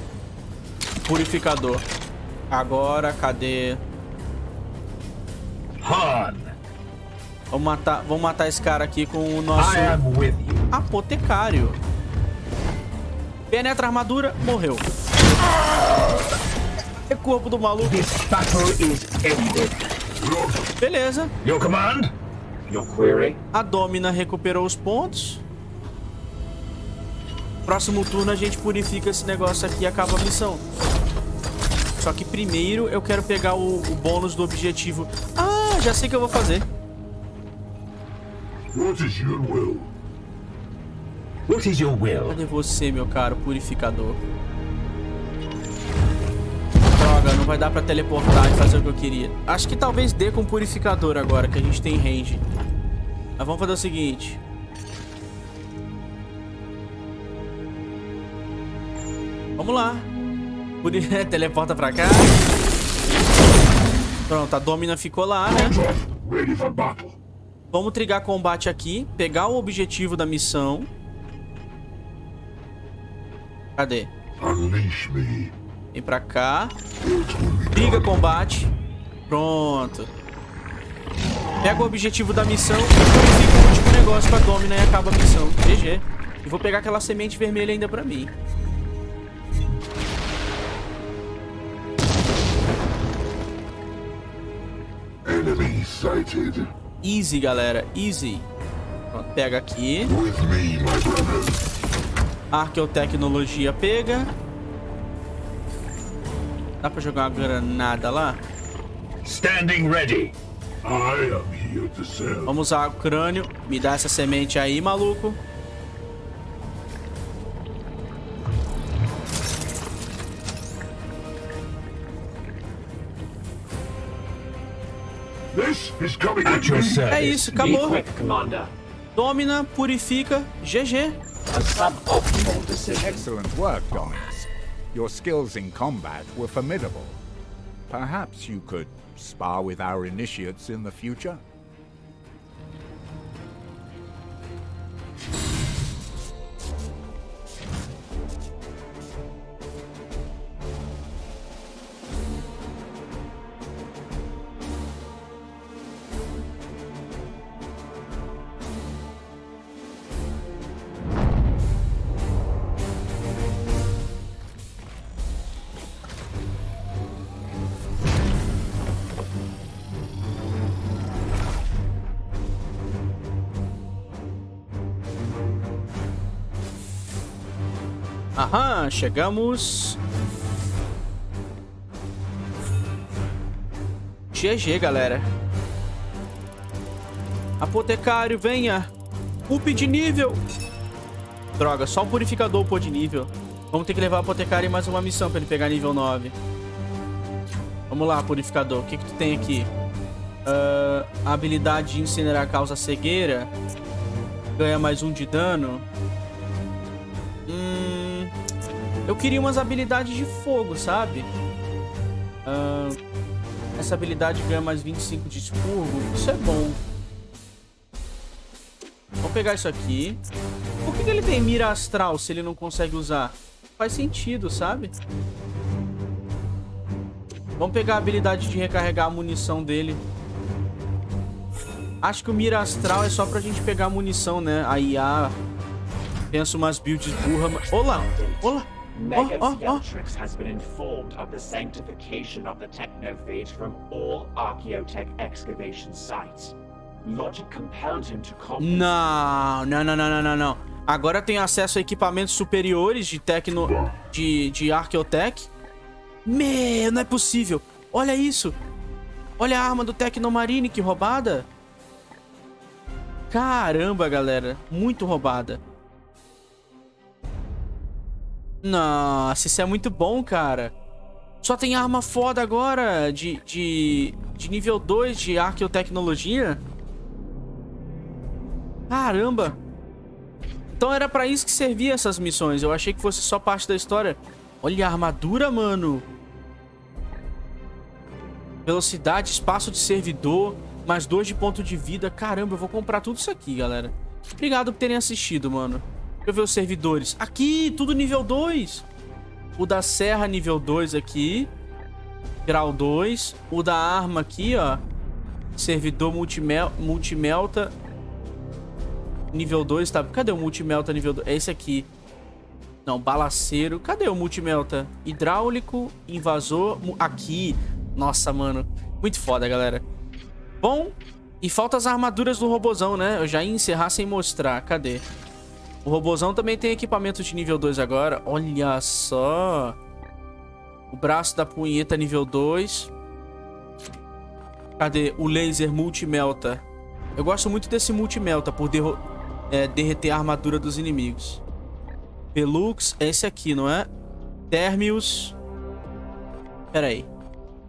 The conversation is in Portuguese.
Purificador. Agora, cadê? Han. Vamos matar, vamos matar esse cara aqui com o nosso apotecário. Penetra a armadura, morreu. É corpo do maluco. This battle is ended. Beleza. Your command? Your query? A Domina recuperou os pontos. Próximo turno a gente purifica esse negócio aqui e acaba a missão. Só que primeiro eu quero pegar o, o bônus do objetivo. Ah, já sei o que eu vou fazer. What is your will? What is your will? Cadê você, meu caro purificador? Droga, não vai dar pra teleportar e fazer o que eu queria. Acho que talvez dê com o purificador agora, que a gente tem range. Mas vamos fazer o seguinte. Vamos lá. Puri- Teleporta pra cá. Pronto, a Domina ficou lá, né? Vamos trigar combate aqui, pegar o objetivo da missão. Cadê? Unleash me. Vem pra cá. Liga combate. Pronto. Pega o objetivo da missão e purifica o último negócio com a Domina e acaba a missão. GG. E vou pegar aquela semente vermelha ainda pra mim. Enemy sighted. Easy, galera. Easy. Pronto, pega aqui. With me. Arqueotecnologia pega. Dá pra jogar uma granada lá? Standing ready. I am here to serve. Vamos usar o crânio. Me dá essa semente aí, maluco. This is coming At your service. É isso, acabou. quick. Domina, purifica, GG. A suboptimal decision. Excellent work, Dominus. Your skills in combat were formidable. Perhaps you could spar with our initiates in the future? Aham, chegamos. GG, galera. Apotecário, venha. Up de nível. Droga, só o purificador upou de nível. Vamos ter que levar o apotecário em mais uma missão pra ele pegar nível 9. Vamos lá, purificador. O que que tu tem aqui? Ah, a habilidade de incinerar causa cegueira. Ganha mais um de dano. Eu queria umas habilidades de fogo, sabe? Ah, essa habilidade ganha mais 25 de expurgo. Isso é bom. Vamos pegar isso aqui. Por que, ele tem mira astral se ele não consegue usar? Faz sentido, sabe? Vamos pegar a habilidade de recarregar a munição dele. Acho que o mira astral é só pra gente pegar a munição, né? A IA. Pensa umas builds burra. Olá! Olá! Mega Ó, ó, ó! Skeltrix has been informed of the sanctification of the technophage from all Archaeotech excavation sites. Logic compelled him to não, não, não, não, não, não. Agora tem acesso a equipamentos superiores de tecno... De, de Archaeotech. Meu, não é possível. Olha isso. Olha a arma do Tecnomarine, que roubada. Caramba, galera. Muito roubada. Nossa, isso é muito bom, cara. Só tem arma foda agora de, de, de nível 2 de arqueotecnologia. Caramba. Então era pra isso que servia essas missões. Eu achei que fosse só parte da história. Olha a armadura, mano. Velocidade, espaço de servidor, mais dois de ponto de vida. Caramba, eu vou comprar tudo isso aqui, galera. Obrigado por terem assistido, mano. Deixa eu ver os servidores. Aqui, tudo nível 2. O da serra, nível 2 aqui. Grau 2. O da arma aqui, ó. Servidor multimel multimelta. Nível 2, tá? Cadê o multimelta nível 2? É esse aqui. Não, balaceiro. Cadê o multimelta? Hidráulico, invasor. Aqui. Nossa, mano. Muito foda, galera. Bom, e falta as armaduras do robozão, né? Eu já ia encerrar sem mostrar. Cadê? O robozão também tem equipamento de nível 2 agora. Olha só. O braço da punheta nível 2. Cadê? O laser multimelta. Eu gosto muito desse multimelta por é, derreter a armadura dos inimigos. Pelux é esse aqui, não é? Termius. Pera aí.